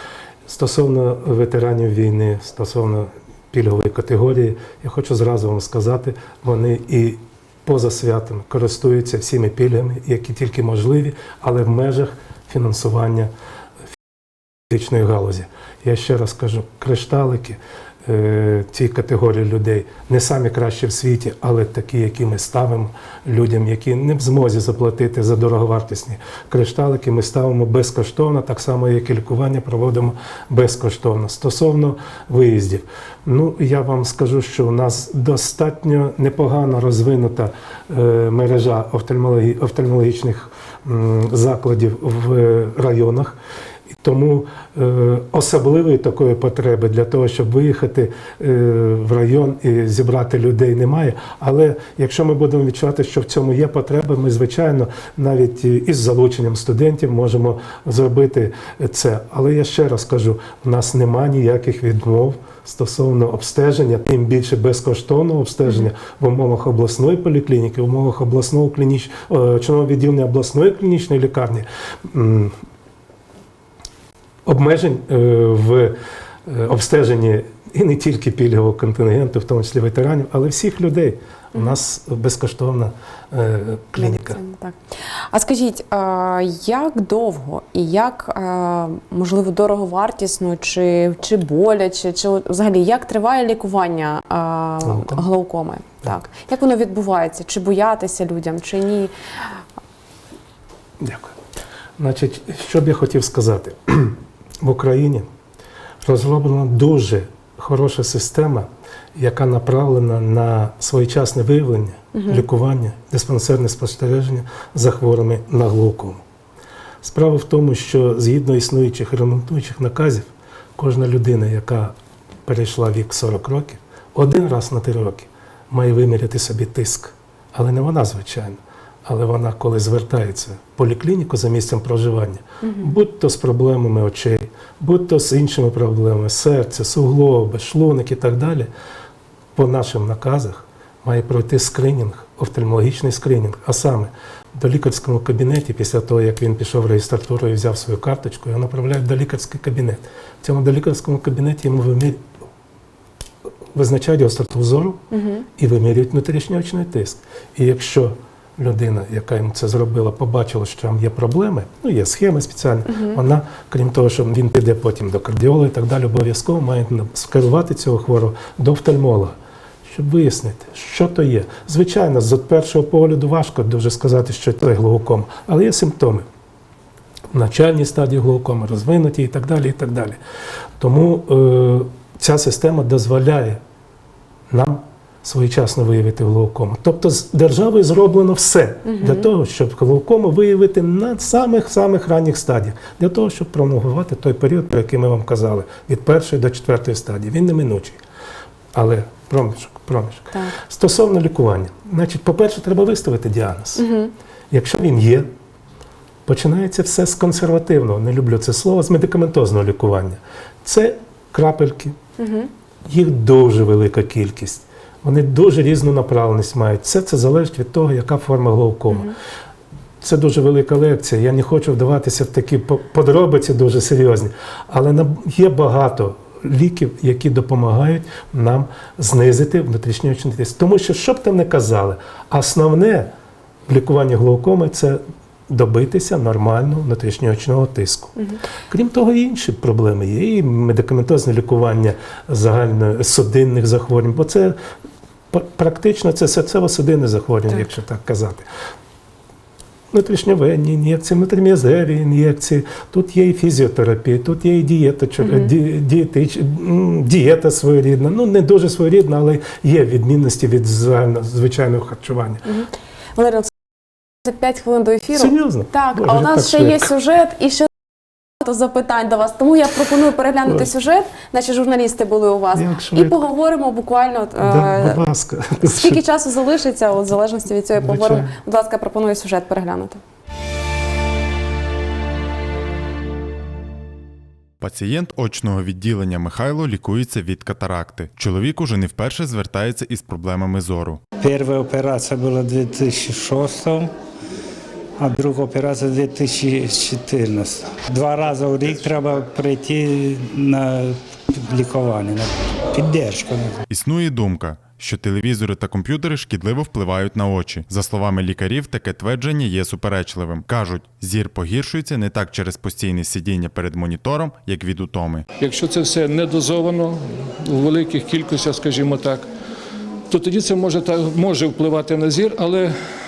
Стосовно ветеранів війни, стосовно пільгової категорії, я хочу зразу вам сказати, вони і поза святом користуються всіми пільгами, які тільки можливі, але в межах фінансування фізичної галузі. Я ще раз кажу, кришталики е, цій категорії людей не самі кращі в світі, але такі, які ми ставимо людям, які не в змозі заплатити за дороговартісні кришталики, ми ставимо безкоштовно, так само, як і лікування проводимо безкоштовно. Стосовно виїздів, ну я вам скажу, що у нас достатньо непогано розвинута е, мережа офтальмологі, офтальмологічних закладів в районах. Тому е, особливої такої потреби для того, щоб виїхати е, в район і зібрати людей, немає. Але якщо ми будемо відчувати, що в цьому є потреба, ми звичайно навіть із залученням студентів можемо зробити це. Але я ще раз кажу: в нас немає ніяких відмов стосовно обстеження, тим більше безкоштовного обстеження в умовах обласної поліклініки, в умовах обласного клініч... е, відділення обласної клінічної лікарні. Обмежень е, в е, обстеженні і не тільки пільгового контингенту, в тому числі ветеранів, але всіх людей. У нас безкоштовна е, клініка. Так. А скажіть, як довго і як можливо дороговартісно, чи, чи боляче, чи взагалі як триває лікування Глаукоми? глаукоми? Так. Як воно відбувається? Чи боятися людям, чи ні? Дякую. Значить, що б я хотів сказати? В Україні розроблена дуже хороша система, яка направлена на своєчасне виявлення, лікування, диспансерне спостереження за хворими на глаукому. Справа в тому, що згідно існуючих ремонтуючих наказів, кожна людина, яка перейшла вік 40 років, один раз на 3 роки має виміряти собі тиск. Але не вона, звичайно. Але вона, коли звертається в поліклініку за місцем проживання, будь то з проблемами очей, будь то з іншими проблемами серця, суглоби, шлунок і так далі, по нашим наказах має пройти скринінг, офтальмологічний скринінг. А саме до лікарському кабінеті, після того, як він пішов в реєстратуру і взяв свою карточку, його направляють до лікарський кабінет. В цьому долікарському кабінеті йому вимір... визначають гостроту зору і вимірюють внутрішньоочний тиск. І якщо людина, яка йому це зробила, побачила, що там є проблеми, ну є схеми спеціальні, вона, крім того, що він піде потім до кардіолога і так далі, обов'язково має скерувати цього хворого до офтальмолога. Щоб вияснити, що то є. Звичайно, з першого погляду важко дуже сказати, що це глаукома, але є симптоми в начальній стадії глаукоми, розвинуті і так далі. і так далі. Тому е, ця система дозволяє нам своєчасно виявити глаукому. Тобто з державою зроблено все для того, щоб глаукому виявити на самих-самих ранніх стадіях, для того, щоб промовувати той період, про який ми вам казали, від першої до четвертої стадії. Він неминучий. Але проміжок, проміжок. Так. Стосовно лікування, значить, по-перше, треба виставити діагноз. Якщо він є, починається все з консервативного, не люблю це слово, з медикаментозного лікування. Це крапельки, їх дуже велика кількість. Вони дуже різну направленість мають. Все це залежить від того, яка форма глаукома. Це дуже велика лекція. Я не хочу вдаватися в такі подробиці дуже серйозні. Але є багато ліків, які допомагають нам знизити внутрішньоочний тиск. Тому що, що б там не казали, основне в лікуванні глаукоми це добитися нормального внутрішньоочного тиску. Крім того, і інші проблеми є. І медикаментозне лікування загальносудинних захворювань, бо це практично це серцево-судинне захворювання, якщо так казати. Внутрішньовенні ін'єкції, внутрім'язеві ін'єкції, тут є і фізіотерапія, тут є і дієта, чор- ді- дієтич, дієта своєрідна. Ну, не дуже своєрідна, але є відмінності від звичайного харчування. Валерій Олександрович, це 5 хвилин до ефіру. Серйозно? Так, Боже, а у нас ще є сюжет і ще багато запитань до вас. Тому я пропоную переглянути Ой. сюжет. Наші журналісти були у вас. Як І поговоримо буквально. Да, е, будь ласка. Скільки часу залишиться, от, в залежності від цього поговоримо. Будь ласка, пропоную сюжет переглянути. Пацієнт очного відділення Михайло лікується від катаракти. Чоловік уже не вперше звертається із проблемами зору. Перша операція була 2006, а друга операція 2014. Два рази у рік треба прийти на лікування, на піддержку. Існує думка, що телевізори та комп'ютери шкідливо впливають на очі. За словами лікарів, таке твердження є суперечливим. кажуть, зір погіршується не так через постійне сидіння перед монітором, як від утоми. Якщо це все не дозовано у великих кількостях, скажімо так, то тоді це може так може впливати на зір, але